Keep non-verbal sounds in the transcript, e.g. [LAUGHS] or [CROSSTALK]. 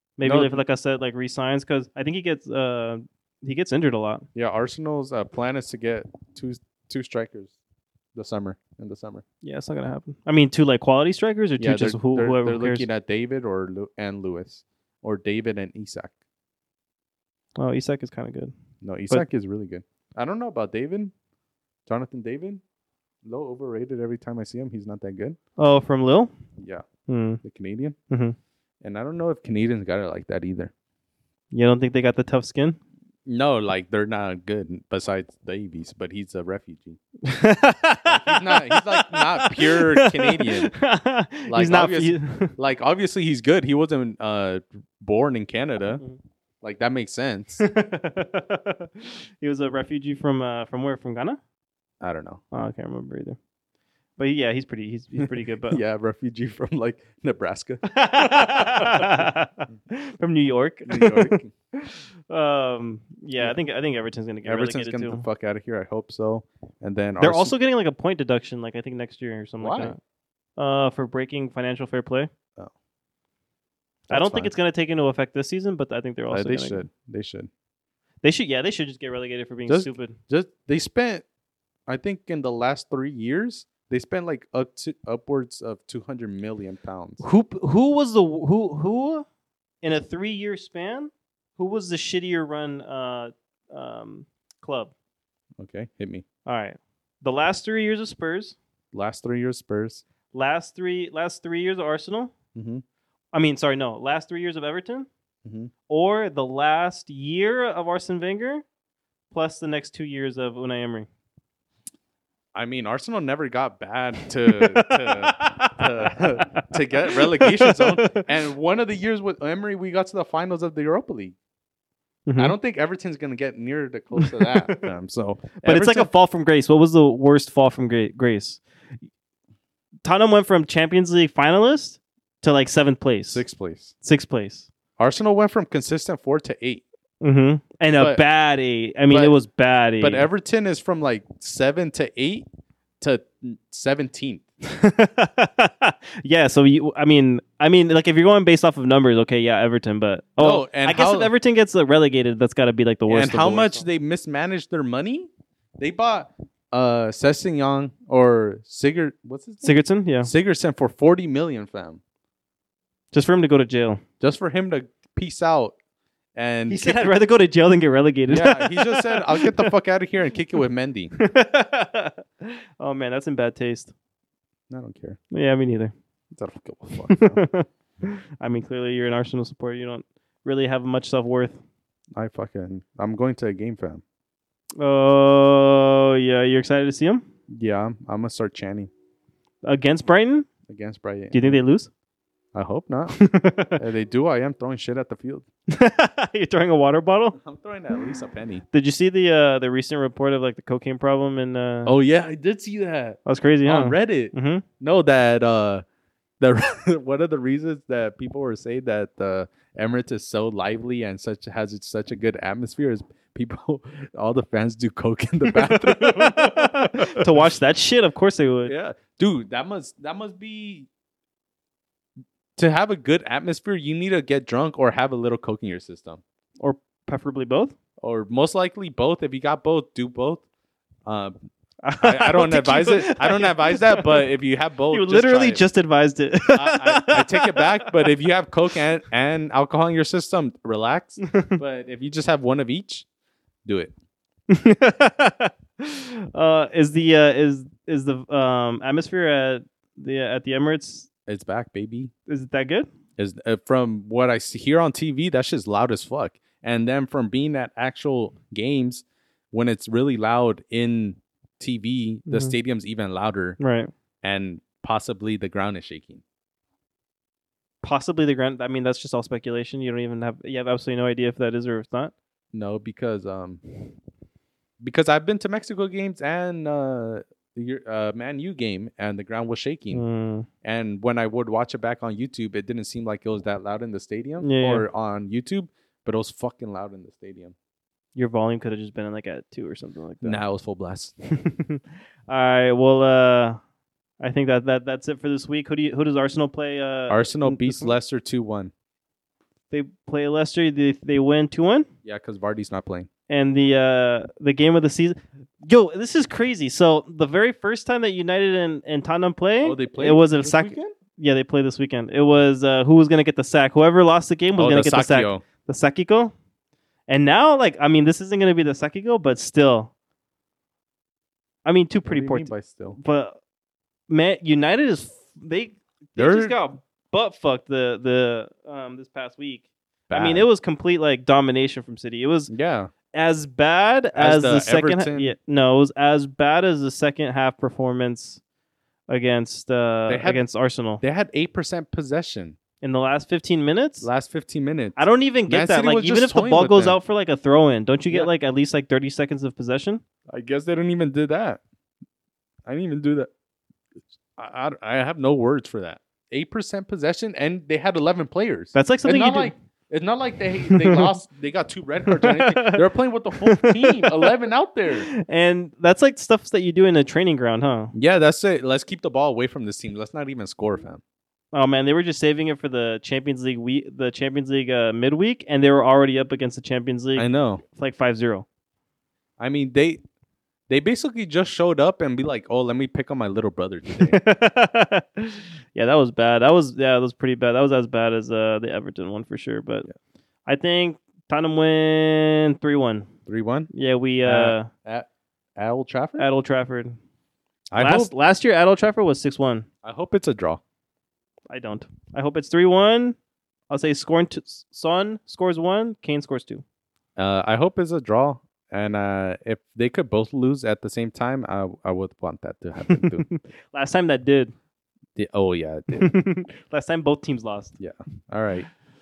Maybe No, if, like I said, like resigns because I think he gets uh he gets injured a lot. Yeah, Arsenal's uh, plan is to get two two strikers the summer in the summer. Yeah, it's not gonna happen. I mean, two like quality strikers or two yeah, just they're, who, they're, whoever they're cares. looking at David or Lu- and Lewis or David and Isak. oh, Isak is kind of good. No, Isak is really good. I don't know about David, Jonathan David. Low overrated every time I see him. He's not that good. Oh, from Lille. Yeah, Hmm. the Canadian. Mhm. And I don't know if Canadians got it like that either. You don't think they got the tough [LAUGHS] skin? No, like they're not good besides Davies, but he's a refugee. he's not- he's, like, not pure Canadian. [LAUGHS] he's Like, not. obvious- Like obviously he's good. He wasn't uh born in Canada. Mhm. Like that makes sense. [LAUGHS] he was a refugee from uh, from where? From Ghana? I don't know. Oh, I can't remember either. But yeah, he's pretty. He's he's pretty good. But [LAUGHS] yeah, refugee from like Nebraska. [LAUGHS] from New York. New York. [LAUGHS] um, yeah, I think I think Everton's gonna get Everton's relegated getting the too. fuck out of here. I hope so. And then They're Arsen- also getting like a point deduction, like I think next year or something Why? like that, uh, for breaking financial fair play. Oh. I don't think That's fine. it's gonna take into effect this season, but I think they're Uh, also they gonna- should. They should. They should. Yeah, they should just get relegated for being Just- stupid. Just they spent I think in the last 3 years, they spent like up to upwards of 200 million pounds. Who who was the who who in a three year span? Who was the shittier run uh, um, club? Okay, hit me. All right, the last three years of Spurs. Last 3 years Spurs. last three last three years of Arsenal. Mhm. I mean, sorry, no, last three years of Everton, Mm-hmm. Mhm. or the last year of Arsene Wenger, plus the next two years of Unai Emery. I mean, Arsenal never got [LAUGHS] bad to, to to- to get relegation zone. [LAUGHS] and one of the years with Emery, we got to the finals of the Europa League. Mm-hmm. I don't think Everton's gonna get near to close to [LAUGHS] that. um, so, but it's like a fall from grace. What was the worst fall from gra- grace? Tottenham went from Champions League finalist to like seventh place, sixth place. sixth place, Arsenal went from consistent four to eight, mm-hmm. and a But- bad eight. I mean, but- it was bad eight. but Everton is from like seven to eight to seventeenth. [LAUGHS] yeah, so you, I mean, I mean, like if you're going based off of numbers, okay, yeah, Everton, but oh, No, and I guess how- if Everton gets uh, relegated, that's got to be like the worst. And of how the much worst. they mismanaged their money? They bought uh Sessegnon or Sigurd. What's his name? Sigurdsson, yeah, Sigurdsson for forty million, fam. just for him to go to jail. just for him to peace out and He said, kick- [LAUGHS] "I'd rather go to jail than get relegated." yeah, he just said, "I'll get [LAUGHS] the fuck out of here and kick it with Mendy." [LAUGHS] oh man, that's in bad taste. I don't care. Yeah, me [LAUGHS] neither. I don't give a [LAUGHS] fuck. bro. [LAUGHS] I mean, clearly you're an Arsenal supporter. You don't really have much self worth. I fucking. I'm going to a game, fam. Oh yeah, you're excited to see him Yeah, I'm, I'm gonna start chanting against Brighton. against Brighton. Do you think they lose? [LAUGHS] I hope not. [LAUGHS] if they do, I am throwing shit at the field. you're throwing a water bottle. I'm throwing at least a penny. Did you see the uh, the recent report of like the cocaine problem and uh, Oh yeah, I did see that that was crazy, huh? [LAUGHS] on Reddit. hmm No, that uh, [LAUGHS] that one of the reasons that people were saying that the Emirates is so lively and such has such a good atmosphere is people, [LAUGHS] all the fans do coke in the [LAUGHS] bathroom [LAUGHS] to watch that shit, of course they would. Yeah, dude, that must that must be to have a good atmosphere. You need to get drunk or have a little coke in your system, Preferably both. or most likely both. If you got both, do both. Um, [LAUGHS] I, I don't think advise you- it. [LAUGHS] I don't advise that. But if you have both, you try literally it. just advised it. I, I, I take it back. But if you have coke and, and alcohol in your system, [LAUGHS] relax. but if you just have one of each, do it. [LAUGHS] uh, is the uh, is is the um, atmosphere at the at the Emirates It's back, baby. is it that good? Is uh, from what I see here on TV, that shit's loud as fuck. and then from being at actual games when it's really loud in TV, the Mhm. stadium's even louder, Right. and possibly the ground is shaking. Possibly the ground. I mean, that's just all speculation. You don't even have you have absolutely no idea if that is or if it's not. No, because um, because I've been to Mexico games and uh, your uh, Man U game, and the ground was shaking. Mm, And when I would watch it back on YouTube, it didn't seem like it was that loud in the stadium Yeah, yeah. or on YouTube, but it was fucking loud in the stadium. your volume could have just been like at two or something like that. Now it was full blast. [LAUGHS] All right. Well, uh, I think that, that that's it for this week. Who do you, who does Arsenal play? Uh, Arsenal this beats one? Leicester two one. they play Leicester. They they win two one. Yeah, because Vardy's not playing. and the uh the game of the season. Yo, this is crazy. So the very first time that United and, and Tottenham play, Oh, they played Eh, It was a this sack. weekend? Yeah, they play this weekend. It was uh who was gonna get the sack. Whoever lost the game was Oh, gonna the get the sack. Sacchio. The sakiko. And now, like, I mean, this isn't gonna be the sakiko, but still, I mean, two pretty What do you poor. mean te- by still. but man, United is they they They're just got butt fucked the the um this past week. I mean, bad. it was complete like domination from City. It was yeah. as bad as, As the, the second Everton- yeah, no, it was as bad as the second half performance against uh They had- against Arsenal They had eight percent possession in the last 15 minutes. last fifteen minutes. I don't even get Man that. City Like was even just if the toying ball with goes them. out for like a throw in, don't you get Yeah. like at least like 30 seconds of possession? I guess they didn't even do that. I didn't even do that. I, I, I have no words for that. Eight percent possession, and they had eleven players. That's like something it's you not do. like it's not like they they lost. They got two red cards. Or anything. They're playing with the full [LAUGHS] team, eleven out there. [LAUGHS] and that's like stuff that you do in a training ground, huh? Yeah, that's it. Let's keep the ball away from this team. Let's not even score, fam. Oh man, they were just saving it for the Champions League week, the Champions League uh, midweek, and they were already up against the Champions League I know. like 5-0. I mean, they they basically just showed up and be like, "Oh, let me pick on my little [LAUGHS] brother today." yeah, that was bad. That was yeah, that was pretty bad. That was as bad as uh, the Everton one for sure. But I think Tottenham win three one. Three one Yeah, we uh, Uh, at Old Trafford. at Old Trafford. I last hope last year at Old Trafford was six one. I hope it's a draw. I don't. I hope it's three one. I'll say scoring t- Son scores one, Kane scores two. Uh, I hope it's a draw. And uh, if they could both lose at the same time, I I would want that to happen [LAUGHS] too. last time that did. The- oh yeah, it did. [LAUGHS] last time both teams lost. All right.